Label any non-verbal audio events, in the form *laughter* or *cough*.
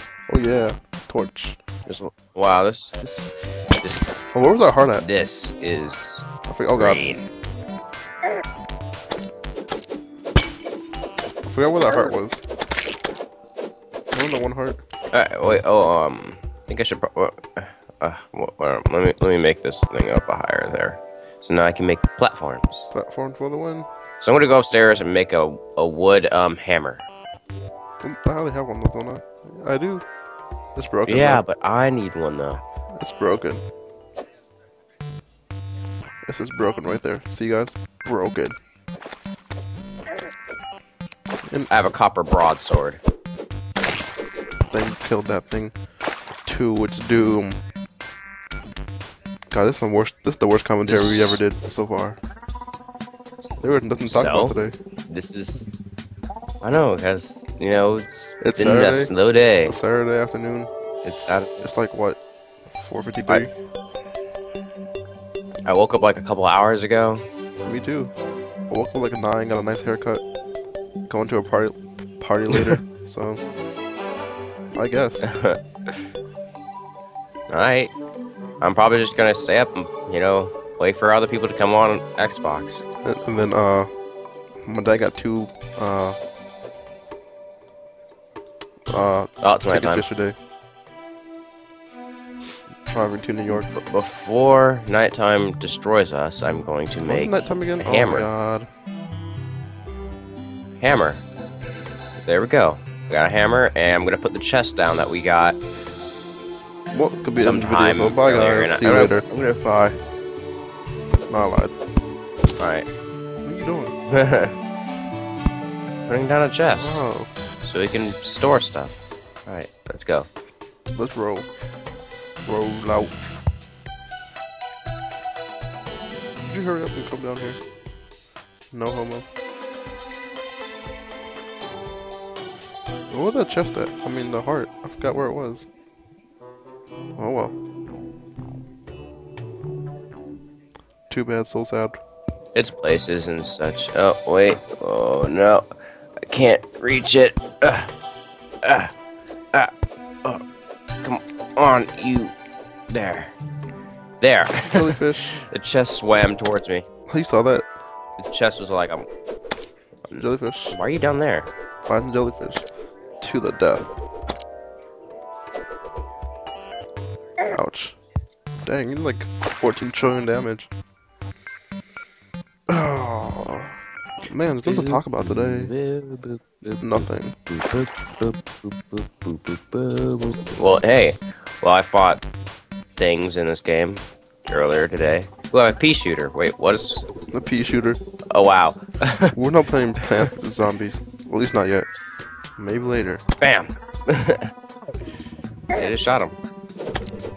Oh yeah, torch. Just- wow, this, this, this, Oh, where was that heart at? this is I forgot. Oh god, green. I forgot where that heart was. Wasn't that one heart? Uh, wait, oh, um, I think I should. Pro- uh, uh, wha- let me let me make this thing up a higher there, so now I can make platforms. Platform for the win. So I'm gonna go upstairs and make a a wood um hammer. I already have one, though, don't I? I do. It's broken. Yeah, though. but I need one though. It's broken. This is broken right there. See, you guys? Broken. I have a copper broadsword. Thing killed that thing to its doom. God, this is the worst. This is the worst commentary we ever did so far. There was nothing to talk So? about today. This is. I know, because you know it's, It's been a Saturday. slow day. It's Saturday afternoon. It's out. It's like what? 4:53. I woke up like a couple hours ago. Me too. I woke up like a nine, got a nice haircut. Going to a party party later. *laughs* so I guess. *laughs* All right, I'm probably just gonna stay up and you know wait for other people to come on Xbox. And, and then uh, my dad got two uh uh Oh, it's tickets nighttime. yesterday. driving to New York. B- before nighttime destroys us, I'm going to make Wasn't that time again? a hammer. Oh god. hammer. There we go. We got a hammer, and I'm gonna put the chest down that we got What could be the the sometime. video? So bye guys. See you later. I'm gonna. Bye. Not lied. All right. What are you doing? *laughs* Putting down a chest Oh, so we can store stuff. All right, let's go. let's roll. Roll out. Did you hurry up and come down here? No homo. Where was that chest at? I mean, the heart. I forgot where it was. Oh well. Too bad, so sad. Its places and such. Oh wait. Oh no, can't reach it. Ah, ah, ah. Oh, come on, you. There. There. *laughs* Jellyfish. the chest swam towards me. you saw that? The chest was like, I'm. Jellyfish. Why are you down there? Find the jellyfish. To the death. Ouch. Dang, you did like 14 trillion damage. *sighs* Oh. Man, there's nothing to talk about today. Nothing. Well, hey. Well, I fought things in this game earlier today. Have a pea shooter. Wait, what is? The pea shooter. Oh wow! *laughs* We're not playing Plant. Zombies. At least not yet. Maybe later. Bam! *laughs* I just shot him.